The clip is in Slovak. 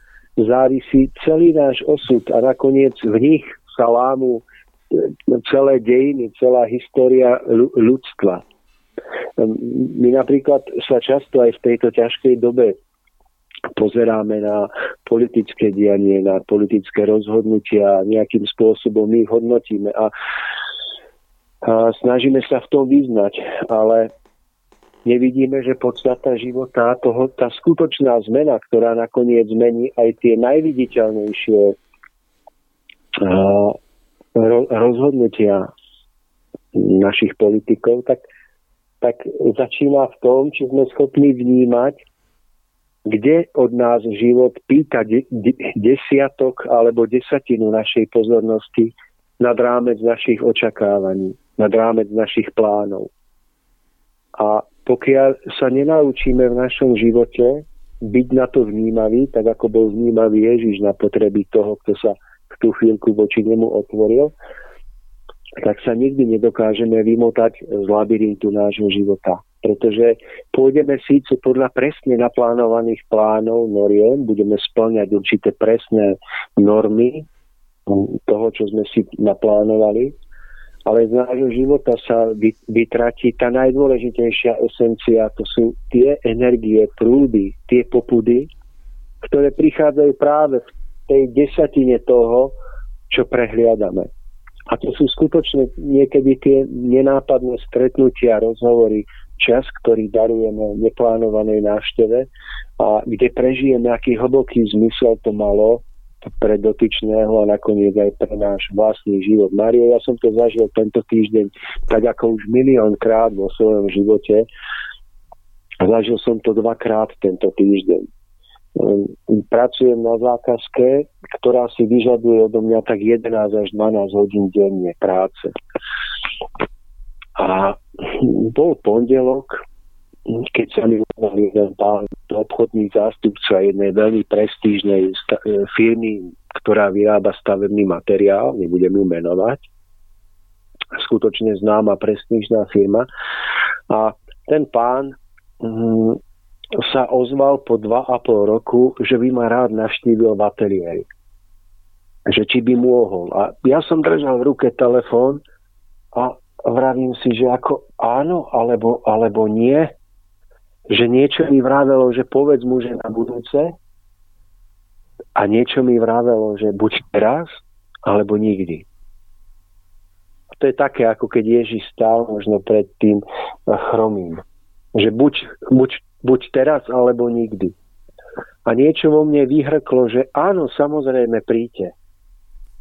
závisí celý náš osud a nakoniec v nich sa lámu e, celé dejiny, celá história ľudstva. My napríklad sa často aj v tejto ťažkej dobe pozeráme na politické dianie, na politické rozhodnutia, nejakým spôsobom my ich hodnotíme. A, a snažíme sa v tom vyznať, ale nevidíme, že podstata života, toho, tá skutočná zmena, ktorá nakoniec zmení aj tie najviditeľnejšie rozhodnutia našich politikov, tak tak začína v tom, či sme schopní vnímať, kde od nás život pýta de- de- desiatok alebo desatinu našej pozornosti nad rámec našich očakávaní, nad rámec našich plánov. A pokiaľ sa nenaučíme v našom živote byť na to vnímavý, tak ako bol vnímavý Ježiš na potreby toho, kto sa v tú chvíľku voči nemu otvoril, tak sa nikdy nedokážeme vymotať z labyrintu nášho života. Pretože pôjdeme síce podľa presne naplánovaných plánov, noriem, budeme splňať určité presné normy toho, čo sme si naplánovali, ale z nášho života sa vytratí tá najdôležitejšia esencia, to sú tie energie, prúdy, tie popudy, ktoré prichádzajú práve v tej desatine toho, čo prehliadame. A to sú skutočne niekedy tie nenápadné stretnutia, rozhovory, čas, ktorý darujeme neplánovanej návšteve a kde prežijeme, aký hlboký zmysel to malo pre dotyčného a nakoniec aj pre náš vlastný život. Mario, ja som to zažil tento týždeň tak ako už milión krát vo svojom živote. Zažil som to dvakrát tento týždeň Ehm, pracujem na zákazke, ktorá si vyžaduje odo mňa tak 11 až 12 hodín denne práce. A bol pondelok, keď sa mi jeden pán obchodný zástupca jednej veľmi prestížnej firmy, ktorá vyrába stavebný materiál, nebudem ju menovať, skutočne známa prestížná firma. A ten pán hm, sa ozval po dva a pol roku, že by ma rád navštívil v ateliéri. Že či by mohol. A ja som držal v ruke telefón vravím si, že ako áno, alebo, alebo nie. Že niečo mi vravelo, že povedz mu, že na budúce. A niečo mi vravelo, že buď teraz, alebo nikdy. A to je také, ako keď Ježiš stál možno pred tým chromým. Že buď, buď buď teraz alebo nikdy. A niečo vo mne vyhrklo, že áno, samozrejme, príďte.